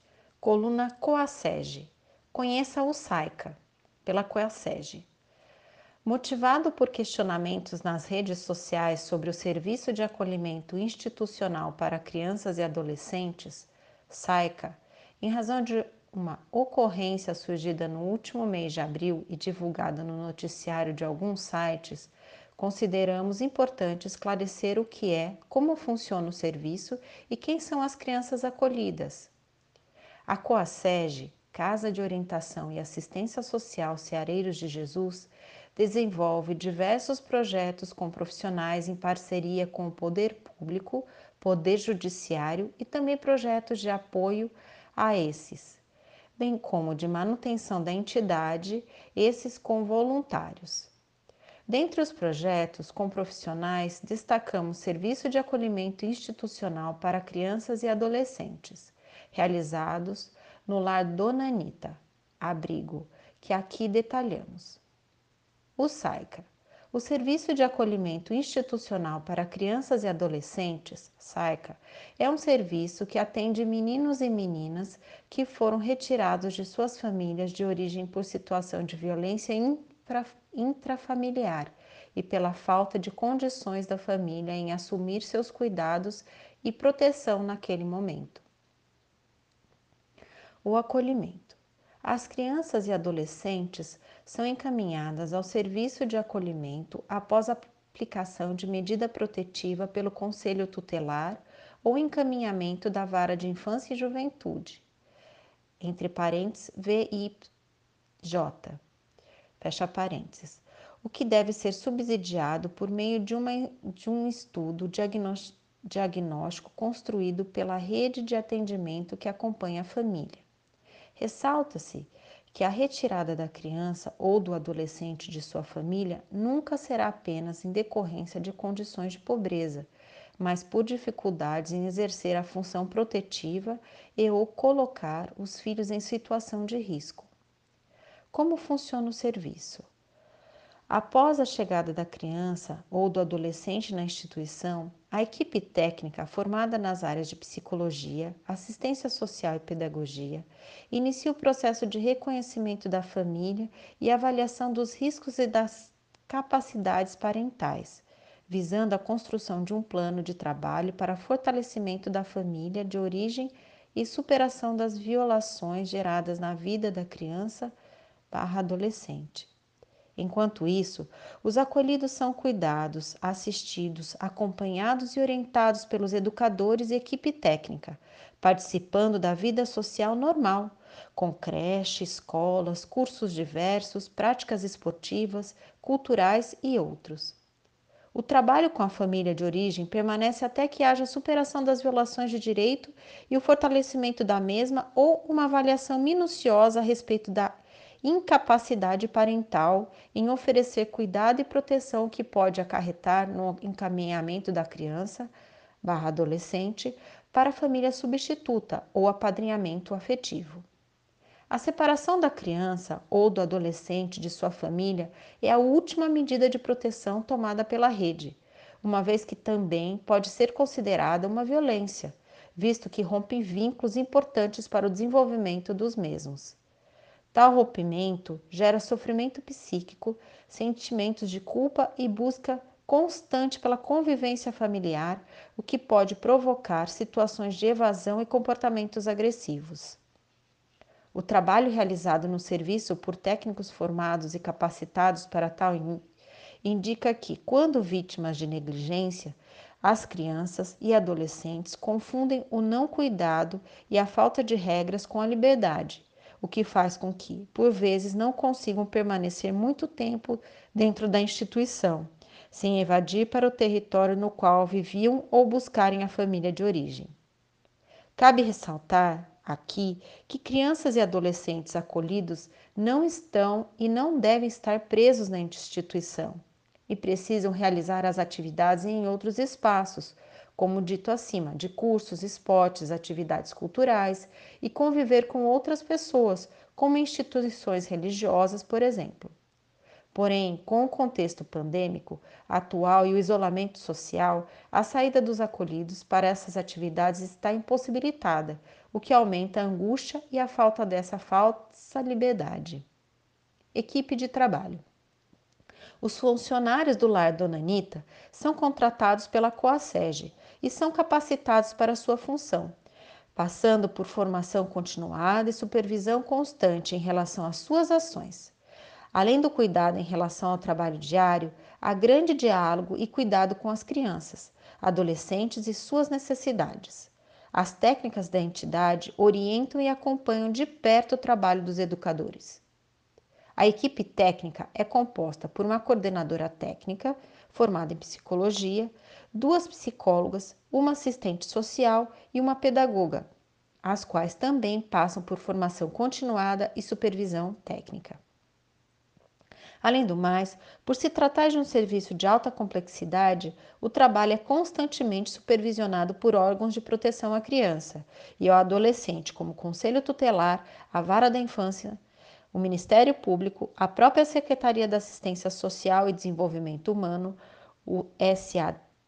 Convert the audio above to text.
Coluna Coasege. Conheça o SAICA, pela Coasege. Motivado por questionamentos nas redes sociais sobre o Serviço de Acolhimento Institucional para Crianças e Adolescentes, SAICA, em razão de uma ocorrência surgida no último mês de abril e divulgada no noticiário de alguns sites, consideramos importante esclarecer o que é, como funciona o serviço e quem são as crianças acolhidas. A COASEG, Casa de Orientação e Assistência Social Ceareiros de Jesus, desenvolve diversos projetos com profissionais em parceria com o poder público, poder judiciário e também projetos de apoio a esses bem como de manutenção da entidade, esses com voluntários. Dentre os projetos com profissionais, destacamos Serviço de Acolhimento Institucional para Crianças e Adolescentes, realizados no Lar Dona Anita, abrigo, que aqui detalhamos. O SAICA, o Serviço de Acolhimento Institucional para Crianças e Adolescentes, SAICA, é um serviço que atende meninos e meninas que foram retirados de suas famílias de origem por situação de violência intrafamiliar e pela falta de condições da família em assumir seus cuidados e proteção naquele momento. O acolhimento. As crianças e adolescentes são encaminhadas ao serviço de acolhimento após a aplicação de medida protetiva pelo Conselho Tutelar ou encaminhamento da Vara de Infância e Juventude, entre parênteses VIJ, fecha parênteses, o que deve ser subsidiado por meio de, uma, de um estudo diagnóstico construído pela rede de atendimento que acompanha a família. Ressalta-se que a retirada da criança ou do adolescente de sua família nunca será apenas em decorrência de condições de pobreza, mas por dificuldades em exercer a função protetiva e ou colocar os filhos em situação de risco. Como funciona o serviço? Após a chegada da criança ou do adolescente na instituição, a equipe técnica, formada nas áreas de psicologia, assistência social e pedagogia, inicia o processo de reconhecimento da família e avaliação dos riscos e das capacidades parentais, visando a construção de um plano de trabalho para fortalecimento da família de origem e superação das violações geradas na vida da criança barra adolescente. Enquanto isso, os acolhidos são cuidados, assistidos, acompanhados e orientados pelos educadores e equipe técnica, participando da vida social normal, com creche, escolas, cursos diversos, práticas esportivas, culturais e outros. O trabalho com a família de origem permanece até que haja superação das violações de direito e o fortalecimento da mesma ou uma avaliação minuciosa a respeito da incapacidade parental em oferecer cuidado e proteção que pode acarretar no encaminhamento da criança barra adolescente para família substituta ou apadrinhamento afetivo. A separação da criança ou do adolescente de sua família é a última medida de proteção tomada pela rede, uma vez que também pode ser considerada uma violência, visto que rompe vínculos importantes para o desenvolvimento dos mesmos. Tal rompimento gera sofrimento psíquico, sentimentos de culpa e busca constante pela convivência familiar, o que pode provocar situações de evasão e comportamentos agressivos. O trabalho realizado no serviço por técnicos formados e capacitados para tal indica que, quando vítimas de negligência, as crianças e adolescentes confundem o não cuidado e a falta de regras com a liberdade o que faz com que, por vezes, não consigam permanecer muito tempo dentro da instituição, sem evadir para o território no qual viviam ou buscarem a família de origem. Cabe ressaltar aqui que crianças e adolescentes acolhidos não estão e não devem estar presos na instituição e precisam realizar as atividades em outros espaços, como dito acima, de cursos, esportes, atividades culturais e conviver com outras pessoas, como instituições religiosas, por exemplo. Porém, com o contexto pandêmico atual e o isolamento social, a saída dos acolhidos para essas atividades está impossibilitada, o que aumenta a angústia e a falta dessa falsa liberdade. Equipe de trabalho. Os funcionários do lar Dona Anitta são contratados pela Coasege e são capacitados para sua função, passando por formação continuada e supervisão constante em relação às suas ações. Além do cuidado em relação ao trabalho diário, há grande diálogo e cuidado com as crianças, adolescentes e suas necessidades. As técnicas da entidade orientam e acompanham de perto o trabalho dos educadores. A equipe técnica é composta por uma coordenadora técnica, formada em psicologia, duas psicólogas, uma assistente social e uma pedagoga, as quais também passam por formação continuada e supervisão técnica. Além do mais, por se tratar de um serviço de alta complexidade, o trabalho é constantemente supervisionado por órgãos de proteção à criança e ao adolescente, como o Conselho Tutelar, a Vara da Infância, o Ministério Público, a própria Secretaria da Assistência Social e Desenvolvimento Humano, o